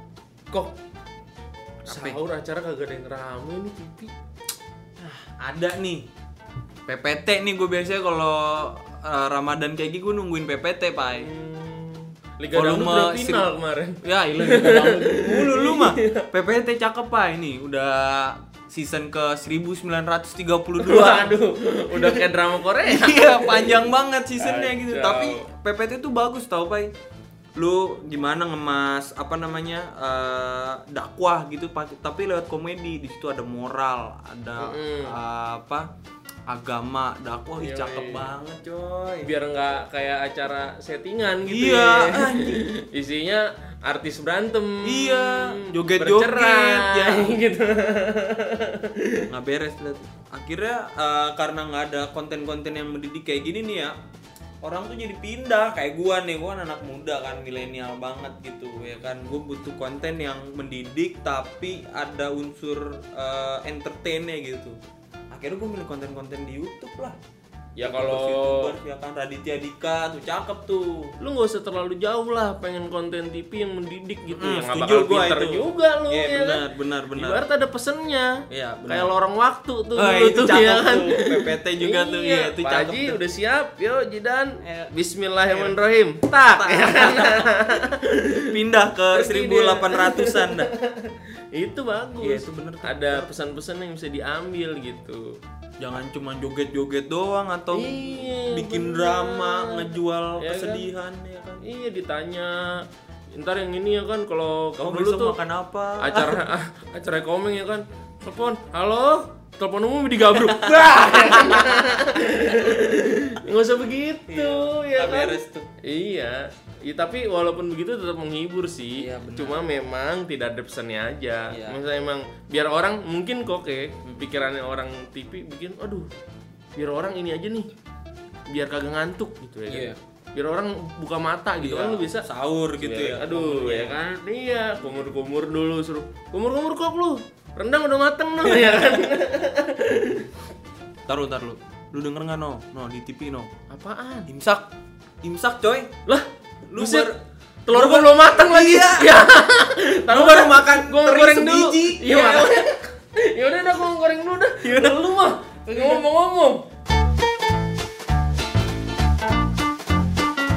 Kok sahur acara kagak ada yang rame nih pipi. ada nih PPT nih gue biasanya kalau eh, Ramadan kayak gini gue nungguin PPT pai Liga Dangdut udah Volume sip. final kemarin. ya ilah gitu kamu mulu lu mah PPT cakep pai nih udah season ke 1932 Waduh, udah kayak drama Korea. iya panjang banget seasonnya gitu Kacau. tapi PPT tuh bagus tau pai lu gimana ngemas apa namanya eh, dakwah gitu pak- tapi lewat komedi di situ ada moral ada Mm-mm. apa agama dakwah Yoi. ih cakep banget coy Biar nggak kayak acara settingan gitu Iya, ya. anjing. Isinya artis berantem. Iya, joget-joget, bercerai, ya. gitu. nggak beres liat. akhirnya eh, karena nggak ada konten-konten yang mendidik kayak gini nih ya orang tuh jadi pindah kayak gua nih gua kan anak muda kan milenial banget gitu ya kan gua butuh konten yang mendidik tapi ada unsur eh, entertainnya gitu akhirnya gua milih konten-konten di YouTube lah Ya Gitu kalau YouTubers, ya kan Raditya Dika tuh cakep tuh lu nggak usah terlalu jauh lah pengen konten TV yang mendidik gitu Hmm, yang nggak setuju bakal gua pinter itu. juga lu Iya, ya benar, kan? benar, benar. Ibarat ada pesennya Iya, benar. kayak lorong waktu tuh Ah, dulu itu tuh cakep ya kan tuh. PPT juga tuh, Iya, iya, itu Pak cakep Haji tuh. udah siap yo Jidan Eh, Bismillahirrahmanirrahim Iya. tak ya kan? pindah ke Pergi dia. 1800-an dah itu bagus Iya, itu benar tuh. ada pesan-pesan yang bisa diambil gitu jangan cuma joget-joget doang atau Iya, bikin bener. drama Ya ngejual kan? kesedihan ya kan iya ditanya ntar yang ini ya kan kalau kamu kalau dulu besok tuh makan apa acara ah, acara komeng ya kan telepon halo telepon umum digabruk Wah, ya kan? nggak usah begitu Iya, ya nggak kan beres tuh. iya Ya, tapi walaupun begitu tetap menghibur sih Iya, benar. cuma memang tidak ada pesannya aja Iya. Hmm. Maksudnya emang biar orang mungkin koke pikirannya orang TV bikin aduh biar orang ini aja nih biar kagak ngantuk gitu ya kan? Iya. biar orang buka mata gitu Iya, kan lu bisa sahur gitu ya, Aduh, ya kan? Iya, kumur-kumur dulu suruh. Kumur-kumur kok lu. Rendang udah mateng noh, Iya. ya kan? taruh taruh lu lu denger nggak no no di tv no Apaan? imsak imsak coy Lah, lu Lu baru- telur lu gua baru- belum mateng lagi. Iya. Ya. Lu baru makan gua teri goreng dulu. sebiji. Iya, Iya. makanya. Ya udah dah gua goreng dulu dah. Ya udah lu mah Iya. kagak ngomong-ngomong.